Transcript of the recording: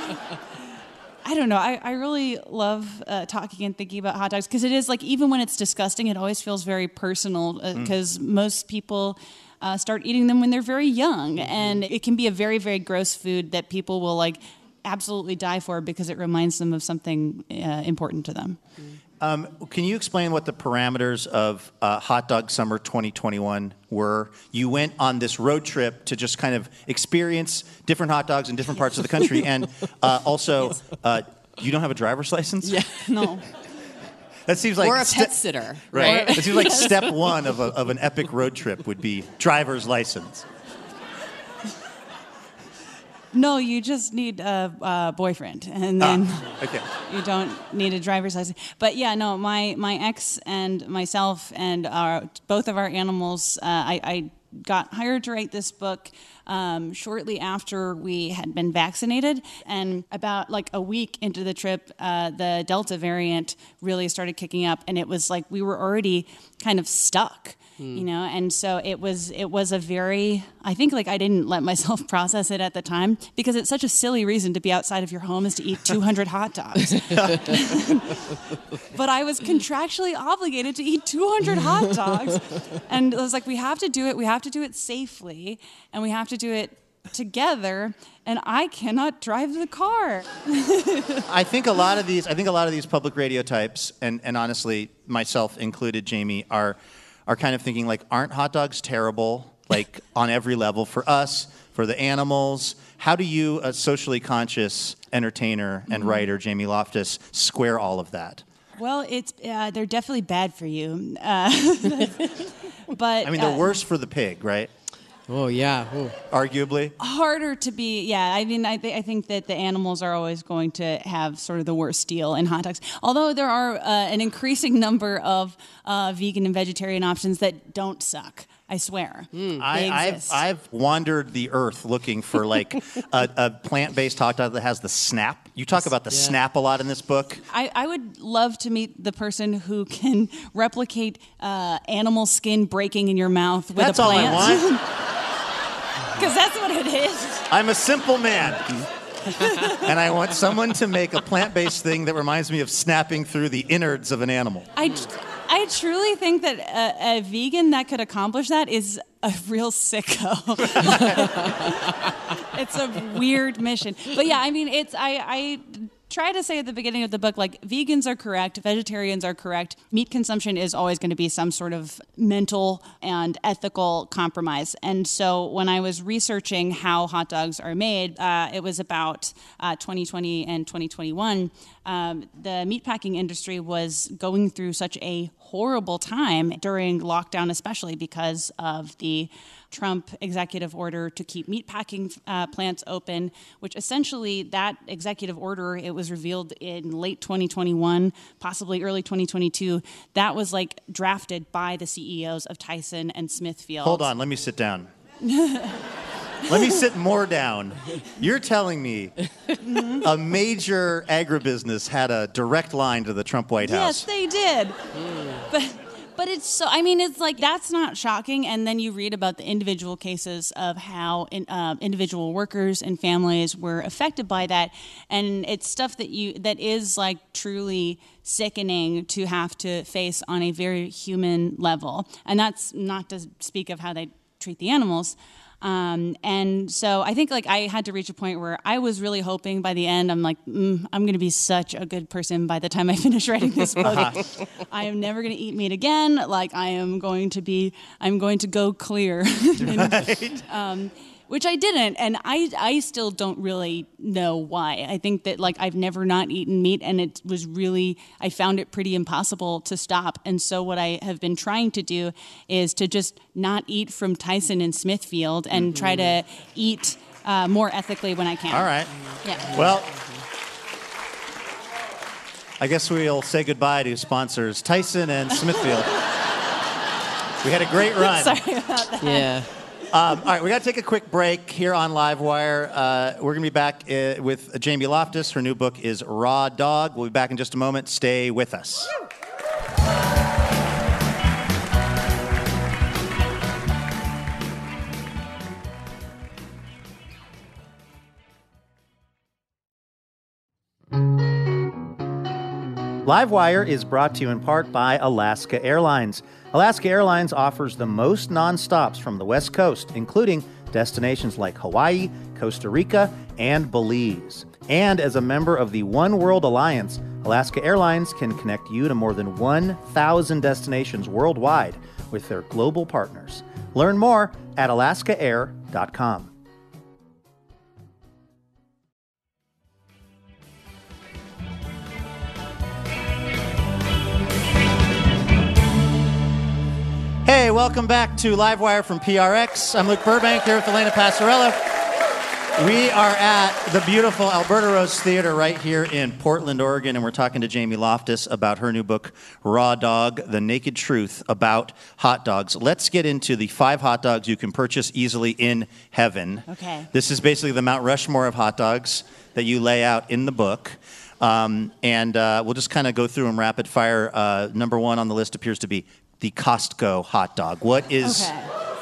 I don't know. I, I really love uh, talking and thinking about hot dogs because it is like, even when it's disgusting, it always feels very personal because most people uh, start eating them when they're very young. And it can be a very, very gross food that people will like absolutely die for because it reminds them of something uh, important to them. Um, can you explain what the parameters of uh, Hot Dog Summer 2021 were? You went on this road trip to just kind of experience different hot dogs in different parts of the country, and uh, also, uh, you don't have a driver's license. Yeah. No. That seems like or a pet sitter. Right. It seems like step one of, a, of an epic road trip would be driver's license. No, you just need a, a boyfriend. And then. Okay. you don't need a driver's license. But yeah, no, my my ex and myself and our both of our animals. Uh, I, I got hired to write this book um, shortly after we had been vaccinated, and about like a week into the trip, uh, the Delta variant really started kicking up, and it was like we were already kind of stuck you know? And so it was it was a very i think like i didn't let myself process it at the time because it's such a silly reason to be outside of your home is to eat 200 hot dogs. But i was contractually obligated to eat 200 hot dogs. And it was like we have to do it we have to do it safely and we have to do it together and i cannot drive the car I think a lot of these, I think a lot of these public radio types, and, and honestly, myself included, Jamie, are are kind of thinking like, aren't hot dogs terrible? Like on every level for us, for the animals. How do you, a socially conscious entertainer and writer, Jamie Loftus, square all of that? well it's uh, they're definitely bad for you uh, but I mean, they're uh, worse for the pig, right? Oh yeah. Oh. Arguably. harder to be yeah i mean I, th- I think that the animals are always going to have sort of the worst deal in hot dogs although there are uh, an increasing number of uh, vegan and vegetarian options that don't suck i swear they I, I've. I've wandered the earth looking for like a, a plant-based hot dog that has the snap. You talk about the Yeah. snap a lot in this book. I, I would love to meet the person who can replicate uh, animal skin breaking in your mouth with That's a all I plant. want. Because that's what it is. I'm a simple man. and I want someone to make a plant-based thing that reminds me of snapping through the innards of an animal. I, I truly think that a, a vegan that could accomplish that is a real sicko. it's a weird mission. But yeah, I mean, it's I, I try to say at the beginning of the book like vegans are correct, vegetarians are correct. Meat consumption is always going to be some sort of mental and ethical compromise. And so when I was researching how hot dogs are made, uh, it was about uh, 2020 and 2021. Um, the meatpacking industry was going through such a horrible time during lockdown, especially because of the Trump executive order to keep meatpacking uh, plants open, which essentially that executive order, it was revealed in late 2021, possibly early 2022. That was like drafted by the CEOs of Tyson and Smithfield. Hold on, let me sit down. let me sit more down. You're telling me a major agribusiness had a direct line to the Trump White House. Yes, they did. But But it's so, I mean, it's like that's not shocking. And then you read about the individual cases of how in, uh, individual workers and families were affected by that. And it's stuff that you, that is like truly sickening to have to face on a very human level. And that's not to speak of how they treat the animals. Um, and so I think like I had to reach a point where I was really hoping by the end, I'm like, mm, I'm going to be such a good person by the time I finish writing this book. I am never going to eat meat again. Like I am going to be, I'm going to go clear. and, um, which I didn't, and I I still don't really know why. I think that like I've never not eaten meat, and it was really I found it pretty impossible to stop. And so what I have been trying to do is to just not eat from Tyson and Smithfield, and try to eat uh, more ethically when I can. All right. Yeah. Well, I guess we'll say goodbye to sponsors Tyson and Smithfield. we had a great run. Sorry about that. Yeah. Um, all right, we got to take a quick break here on Livewire. Uh, we're going to be back uh, with Jamie Loftus. Her new book is Raw Dog. We'll be back in just a moment. Stay with us. Livewire is brought to you in part by Alaska Airlines. Alaska Airlines offers the most nonstops from the West Coast, including destinations like Hawaii, Costa Rica, and Belize. And as a member of the One World Alliance, Alaska Airlines can connect you to more than 1,000 destinations worldwide with their global partners. Learn more at alaskaair.com. Hey, welcome back to Livewire from PRX. I'm Luke Burbank here with Elena Passarello. We are at the beautiful Alberta Rose Theater right here in Portland, Oregon, and we're talking to Jamie Loftus about her new book, Raw Dog The Naked Truth About Hot Dogs. Let's get into the five hot dogs you can purchase easily in heaven. Okay. This is basically the Mount Rushmore of hot dogs that you lay out in the book. Um, and uh, we'll just kind of go through them rapid fire. Uh, number one on the list appears to be the Costco hot dog. What is Okay.